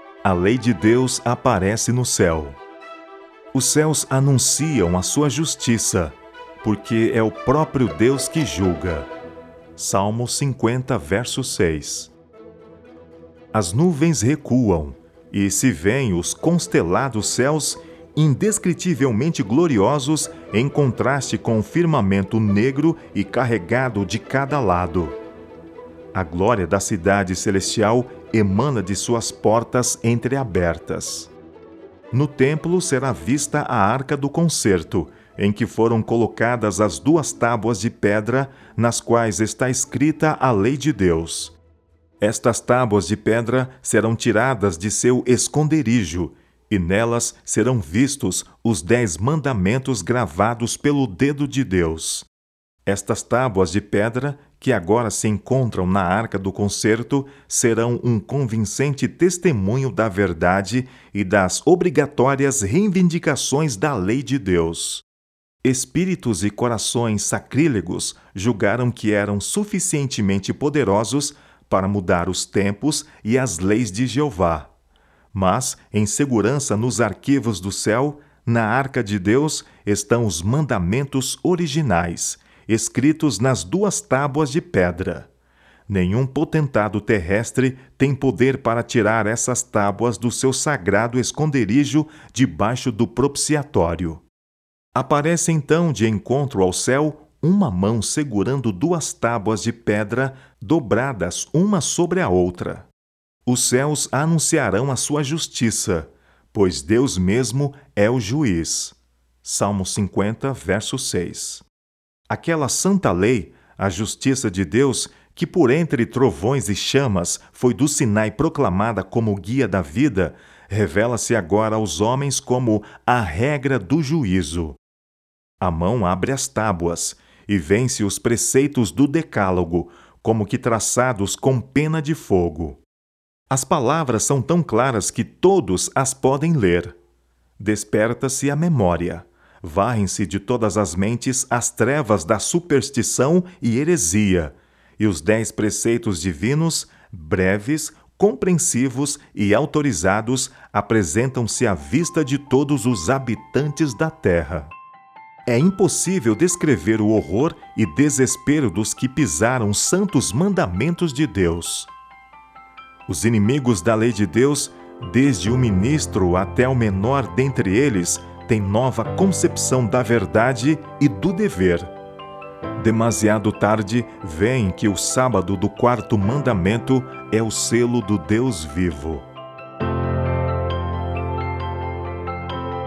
A lei de Deus aparece no céu. Os céus anunciam a sua justiça, porque é o próprio Deus que julga. Salmo 50, verso 6. As nuvens recuam, e se veem os constelados céus indescritivelmente gloriosos em contraste com o firmamento negro e carregado de cada lado. A glória da cidade celestial emana de suas portas entreabertas. No templo será vista a arca do concerto, em que foram colocadas as duas tábuas de pedra nas quais está escrita a lei de Deus. Estas tábuas de pedra serão tiradas de seu esconderijo e nelas serão vistos os dez mandamentos gravados pelo dedo de Deus. Estas tábuas de pedra, que agora se encontram na arca do concerto, serão um convincente testemunho da verdade e das obrigatórias reivindicações da lei de Deus. Espíritos e corações sacrílegos julgaram que eram suficientemente poderosos para mudar os tempos e as leis de Jeová mas, em segurança nos arquivos do céu, na arca de Deus, estão os mandamentos originais, escritos nas duas tábuas de pedra. Nenhum potentado terrestre tem poder para tirar essas tábuas do seu sagrado esconderijo debaixo do propiciatório. Aparece então de encontro ao céu uma mão segurando duas tábuas de pedra dobradas uma sobre a outra os céus anunciarão a sua justiça, pois Deus mesmo é o juiz. Salmo 50, verso 6. Aquela santa lei, a justiça de Deus, que por entre trovões e chamas foi do Sinai proclamada como guia da vida, revela-se agora aos homens como a regra do juízo. A mão abre as tábuas e vence os preceitos do Decálogo, como que traçados com pena de fogo. As palavras são tão claras que todos as podem ler. Desperta-se a memória. Varrem-se de todas as mentes as trevas da superstição e heresia, e os dez preceitos divinos, breves, compreensivos e autorizados, apresentam-se à vista de todos os habitantes da terra. É impossível descrever o horror e desespero dos que pisaram os santos mandamentos de Deus. Os inimigos da lei de Deus, desde o ministro até o menor dentre eles, têm nova concepção da verdade e do dever. Demasiado tarde, veem que o sábado do quarto mandamento é o selo do Deus vivo.